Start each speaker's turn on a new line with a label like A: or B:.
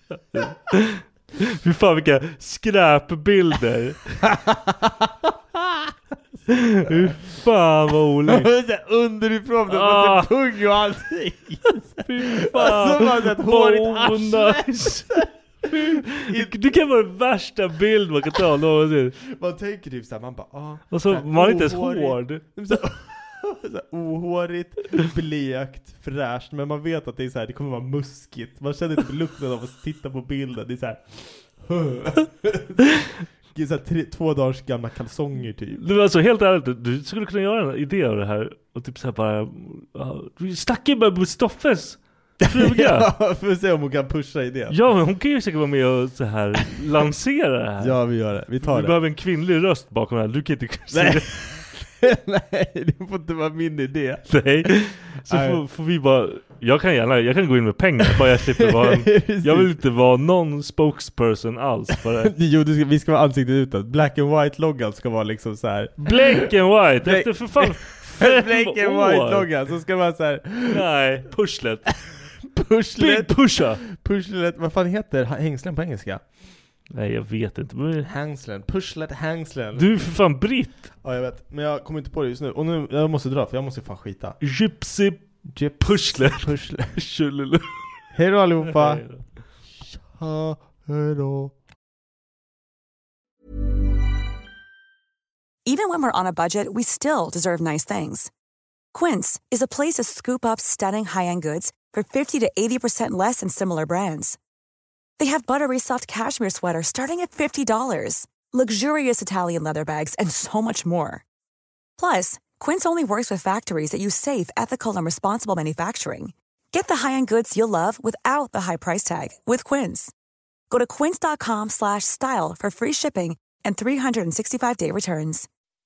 A: Fy fan vilka skräpbilder. Fy fan vad olämpligt.
B: Underifrån, det var
A: Ah.
B: så pung och allting.
A: Fy
B: Alltså bara så ett hårigt arsle.
A: arsle. Det kan vara den värsta bild man kan ta någonsin.
B: Man tänker typ såhär, man bara ah,
A: Och så
B: här
A: man är inte ens
B: ohårig-
A: hård.
B: Så här- så här Ohårigt, blekt, fräscht, men man vet att det är så här, det kommer vara muskigt. Man känner typ lukten av att titta på bilden, det är såhär Det är så här, tre, två dagars gamla kalsonger typ.
A: Du, alltså helt ärligt, du skulle kunna göra en idé av det här och typ såhär bara... ja, Du stack in med Mustaffes fruga!
B: Ja, får se om hon kan pusha idén.
A: Ja men hon kan ju säkert vara med och så här lansera det här.
B: Ja, vi gör det, vi tar
A: Vi
B: det.
A: behöver en kvinnlig röst bakom det här, du kan inte säga
B: Nej.
A: det.
B: Nej, det får inte vara min idé.
A: Nej. Så
B: Nej.
A: får, får vi bara, jag kan gärna, jag kan gå in med pengar bara jag slipper vara en,
B: Precis.
A: Jag vill inte vara någon spokesperson alls för det.
B: Jo, du ska, vi ska vara ansiktet utåt. Black and white-loggan ska vara liksom så här.
A: Black and white, efter för fan fem
B: Black and
A: år.
B: white-loggan, så ska man så här.
A: Nej, pushlet.
B: Pushlet.
A: Big pusha.
B: Pushlet, vad fan heter ha- hängslen på engelska?
A: Nej jag vet inte. Men-
B: Hängslen, pushlet hängslen.
A: Du är för fan britt.
B: Ja jag vet, men jag kommer inte på det just nu. Och nu, jag måste dra för jag måste fan skita.
A: Gypsy
B: Gyps-
A: pushlet.
B: Pushlet.
A: Tjolilu.
B: Hej då allihopa!
A: Hej då.
B: Tja, hej då.
C: Even when we're on a budget, we still deserve nice things. Quince is a place to scoop up stunning high end goods for 50 to 80% less than similar brands. They have buttery soft cashmere sweaters starting at $50, luxurious Italian leather bags, and so much more. Plus, Quince only works with factories that use safe, ethical, and responsible manufacturing. Get the high-end goods you'll love without the high price tag with Quince. Go to quince.com/style slash style for free shipping and 365-day returns.